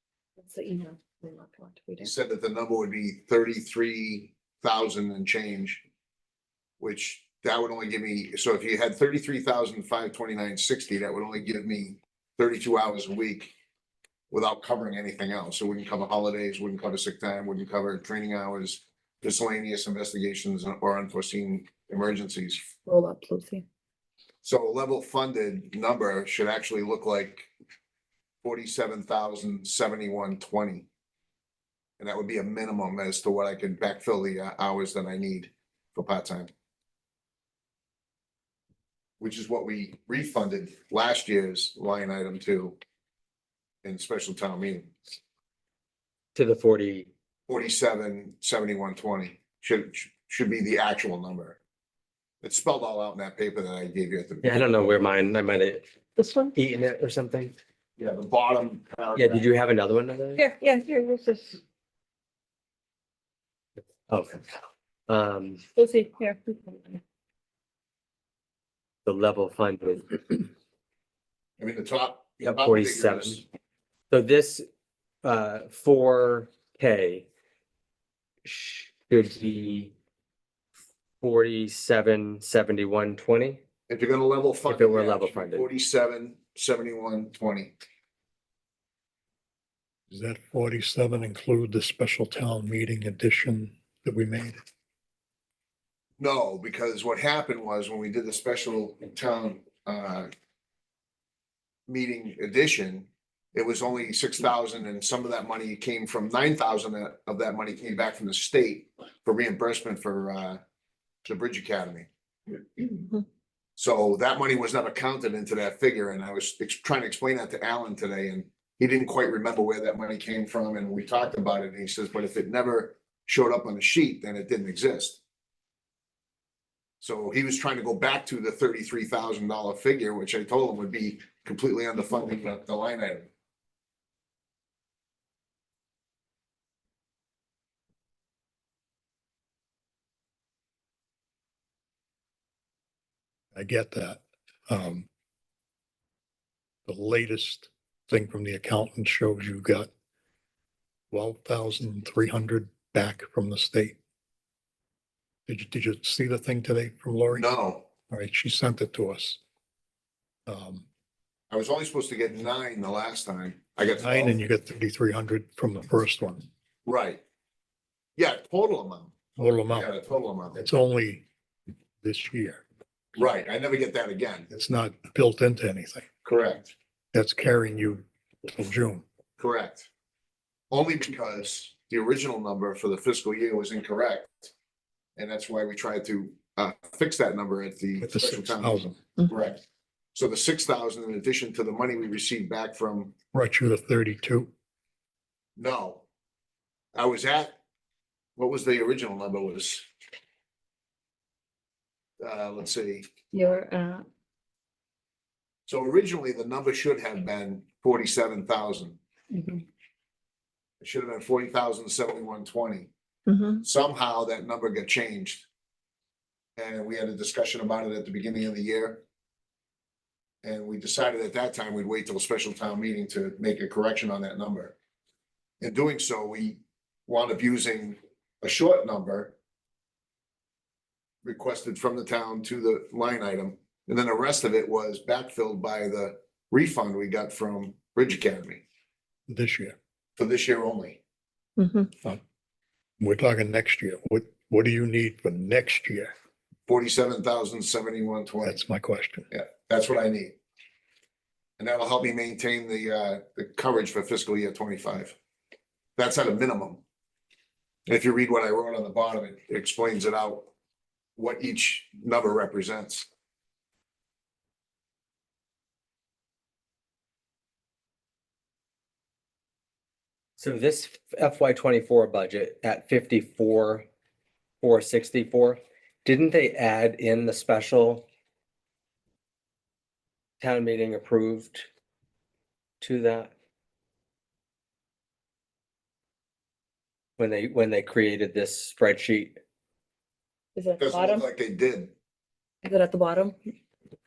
That's the email. we want to read he it. said that the number would be thirty-three thousand and change. Which that would only give me, so if you had thirty-three thousand five twenty-nine sixty, that would only give me thirty-two hours a week. Without covering anything else. It wouldn't cover holidays, wouldn't cover sick time, wouldn't cover training hours, miscellaneous investigations or unforeseen emergencies. Roll up, Lucy. So a level funded number should actually look like forty-seven thousand seventy-one twenty. And that would be a minimum as to what I can backfill the uh, hours that I need for part-time. Which is what we refunded last year's line item to in special town meeting, to the forty, forty-seven seventy-one twenty should, should be the actual number. It's spelled all out in that paper that I gave you at the. yeah, I don't know where mine, I might have This one? eaten it or something. Yeah, the bottom. Yeah, did you have another one? of those? Here, yeah, here, this is, Okay. Um, Lucy, here. the level funded, I mean, the top. the Yep, top figure 47. is- so this, uh, four K should be forty-seven, seventy-one, twenty? If you're gonna level fund. it were level funded. Forty-seven, seventy-one, twenty. Does that forty-seven include the special town meeting addition that we made? No, because what happened was when we did the special town, uh, meeting edition, it was only six thousand and some of that money came from nine thousand of that money came back from the state for reimbursement for, uh, the Bridge Academy. So that money was never counted into that figure, and I was ex- trying to explain that to Alan today, and he didn't quite remember where that money came from, and we talked about it, and he says, but if it never showed up on the sheet, then it didn't exist. So he was trying to go back to the thirty-three thousand dollar figure, which I told him would be completely underfunding the- the line item. I get that. Um. The latest thing from the accountant shows you got twelve thousand three hundred back from the state. Did you, did you see the thing today from Lori? No, All right, she sent it to us. Um, I was only supposed to get nine the last time. I got nine and twelve. you got thirty-three hundred from the first one, Right. Yeah, total amount. total Yeah, the amount. total amount. It's only this year. Right, I never get that again. It's not built into anything. Correct. That's carrying you till June. Correct. Only because the original number for the fiscal year was incorrect. And that's why we tried to uh fix that number at the. With the special six town. thousand, Correct. So the six thousand in addition to the money we received back from, brought you to thirty-two. no. I was at, what was the original number was? Uh, let's see. Your, uh, So originally, the number should have been forty-seven thousand. mhm, It should have been forty thousand seventy-one twenty. mhm. somehow that number got changed. And we had a discussion about it at the beginning of the year. And we decided at that time, we'd wait till a special town meeting to make a correction on that number. In doing so, we wound up using a short number requested from the town to the line item, and then the rest of it was backfilled by the refund we got from Bridge Academy this year. for this year only. mhm. We're talking next year. What, what do you need for next year? Forty-seven thousand seventy-one twenty. That's my question. That's what I need. And that'll help me maintain the, uh, the coverage for fiscal year twenty-five. That's at a minimum. And If you read what I wrote on the bottom, it explains it out, what each number represents. So this FY twenty-four budget at fifty-four, four sixty-four, didn't they add in the special town meeting approved to that? When they, when they created this spreadsheet, Is it at the Doesn't look bottom? like they did. Is it at the bottom?